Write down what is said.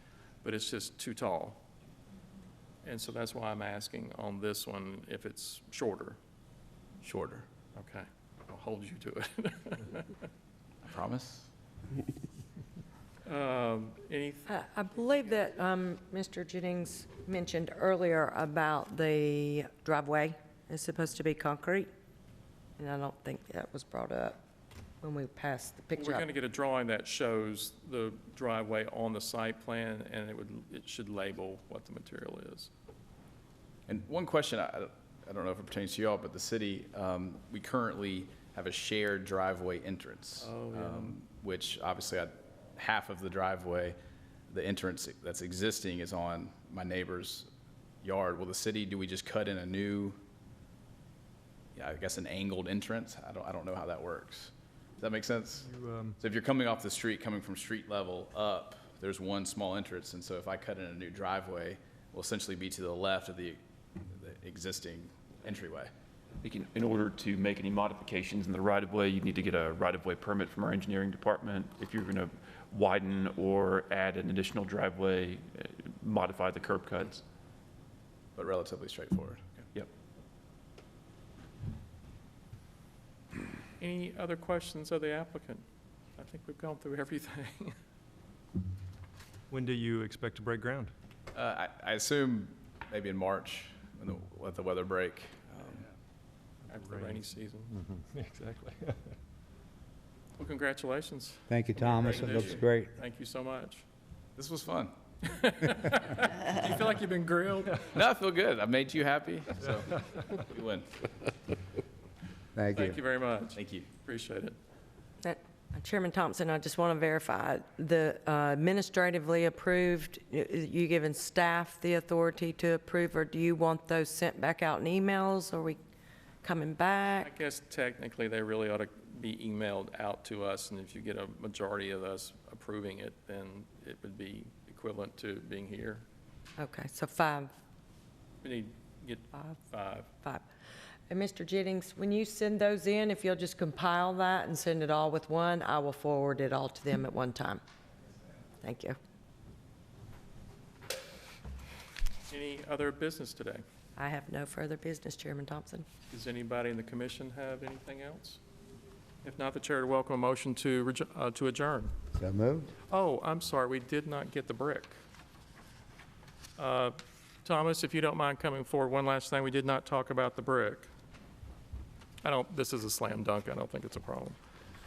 but it's just too tall. And so that's why I'm asking on this one if it's shorter. Mm-hmm. Shorter, Okay, I'll hold you to it. I promise. Um, Any, I- I believe that um, Mr. Jennings mentioned earlier about the driveway is supposed to be concrete, and I don't think that was brought up when we passed the we're picture. going up. to get a drawing that shows the driveway on the site plan, and it would, it should label what the material is. And one question, I, I don't know if it pertains to y'all, but the city, um, we currently have a shared driveway entrance. Oh, yeah. um, Which obviously I, half of the driveway, the entrance that's existing is on my neighbor's yard. Will the city, do we just cut in a new, yeah, I guess an angled entrance? I don't, I don't know how that works. Does that make sense? So if you're coming off the street, coming from street level up, there's one small entrance, and so if I cut in a new driveway, will essentially be to the left of the, the existing entryway. I think in- in order to make any modifications in the right-of-way, you'd need to get a right-of-way permit from our engineering department. If you're going to widen or add an additional driveway, eh, modify the curb cuts. But relatively straightforward. Yep. Any other questions of the applicant? I think we've gone through everything. When do you expect to break ground? Uh, I, I assume maybe in March, when the, let the weather break. Um, After the rainy season. Exactly. Well, congratulations. Thank you, Thomas. It looks great. Thank you so much. This was fun. Do you feel like you've been grilled? No, I feel good. I made you happy, so we win. Thank you. Thank you very much. Thank you. Appreciate it. That- Uh, Chairman Thompson, I just want to verify, the uh, administratively approved, y- y- you giving staff the authority to approve, or do you want those sent back out in emails? Are we coming I back? guess technically, they really ought to be emailed out to us, and if you get a majority of us approving it, then it would be equivalent to being here. Okay, so five, We need to get five. five. Five. And Mr. Jennings, when you send those in, if you'll just compile that and send it all with one, I will forward it all to them at one time. Thank you. Any other business today? I have no further business, Chairman Thompson. Does anybody in the commission have anything else? If not, the chair would welcome a motion to rejo- uh, to adjourn. So moved. Oh, I'm sorry, we did not get the brick. Uh, Thomas, if you don't mind coming forward, one last thing, we did not talk about the brick. I don't, this is a slam dunk, I don't think it's a problem.